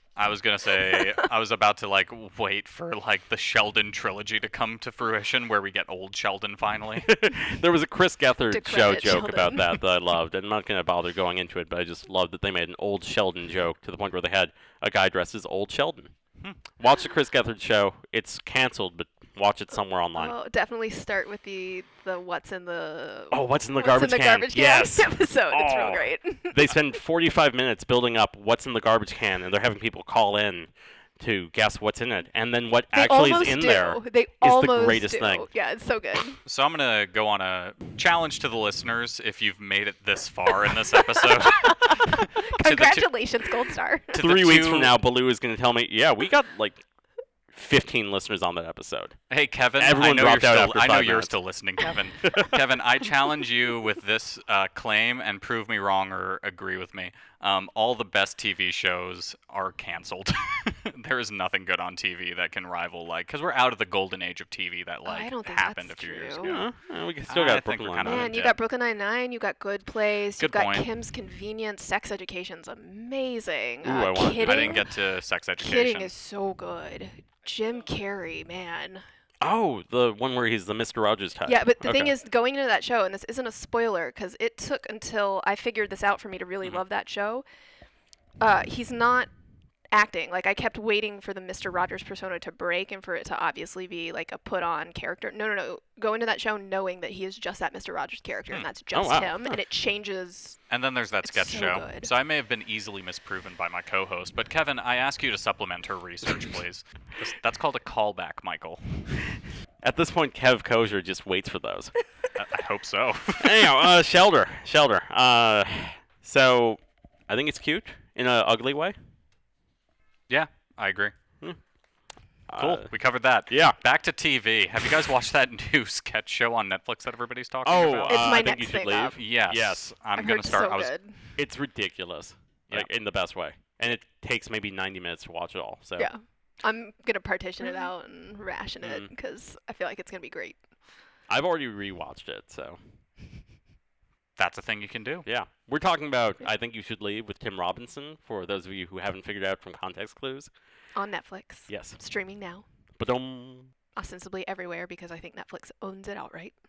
I was gonna say I was about to like wait for like the Sheldon trilogy to come to fruition where we get old Sheldon finally. there was a Chris Gethard Decrepit show joke about Sheldon. that that I loved. and I'm not going to bother going into it, but I just loved that they made an old Sheldon joke to the point where they had a guy dressed as old Sheldon. Hmm. Watch the Chris Gethard show. It's canceled, but watch it somewhere online. Oh, definitely start with the the what's in the oh, what's in the what's garbage in the can? garbage can yes. episode. It's Oh. real great. they spend 45 minutes building up what's in the garbage can, and they're having people call in to guess what's in it, and then what They actually almost is in do. there. They the almost greatest do. thing. Yeah, it's so good. so I'm gonna go on a challenge to the listeners if you've made it this far in this episode. To the two- Congratulations, Gold Star. to the Three weeks two- from now, Baloo is going to tell me, yeah, we got like 15 listeners on that episode. Hey Kevin, I Everyone know you're dropped out still after I know five you're minutes. still listening, Kevin. Kevin, I challenge you with this uh, claim and prove me wrong or agree with me. Um, all the best TV shows are canceled. there is nothing good on TV that can rival like because we're out of the golden age of TV that like I don't think happened that's a few years true. ago. Uh, we still I got think Brooklyn we're Nine-Nine. kinda- Man, you yeah. got Brooklyn Nine Nine, you got Good Place, Good you've got point. Kim's Convenience, Sex Education's amazing. Ooh, uh, I want- I kidding, I didn't get to sex kidding education. is so good. Jim Carrey, man. Oh, the one where he's the Mr. Rogers type. Yeah, but the thing Okay. is, going into that show, and this isn't a spoiler because it took until I figured this out for me to really Mm-hmm. love that show. Uh, he's not acting. Like I kept waiting for the Mister Rogers persona to break and for it to obviously be like a put-on character. No, no, no. Go into that show knowing that he is just that Mister Rogers character, Mm. and that's Oh, just wow. him, and it changes. And then there's that It's sketch so show. good. So I may have been easily misproven by my co-host, but Kevin, I ask you to supplement her research, please. This- That's called a callback, Michael. at this point, Kev Kosher just waits for those. I, I hope so. Anyhow, uh, Shelter, Shelter. Uh, so I think it's cute in an ugly way. yeah, I agree. Cool. Uh, we covered that. yeah. Back to TV. Have you guys watched that new sketch show on Netflix that everybody's talking Oh, about? It's uh, my I think next you should thing leave. up. yes. yes. I'm I've gonna heard start. So I was. good. It's ridiculous, Yeah. like in the best way, and it takes maybe 90 minutes to watch it all. So Yeah. I'm gonna partition Mm-hmm. it out and ration it because I feel like it's gonna be great. I've already rewatched it. So That's a thing you can do. yeah, we're talking about I think you should leave with Tim Robinson. For those of you who haven't figured out from context clues, on Netflix. yes. Streaming now, But um, ostensibly everywhere because I think Netflix owns it outright.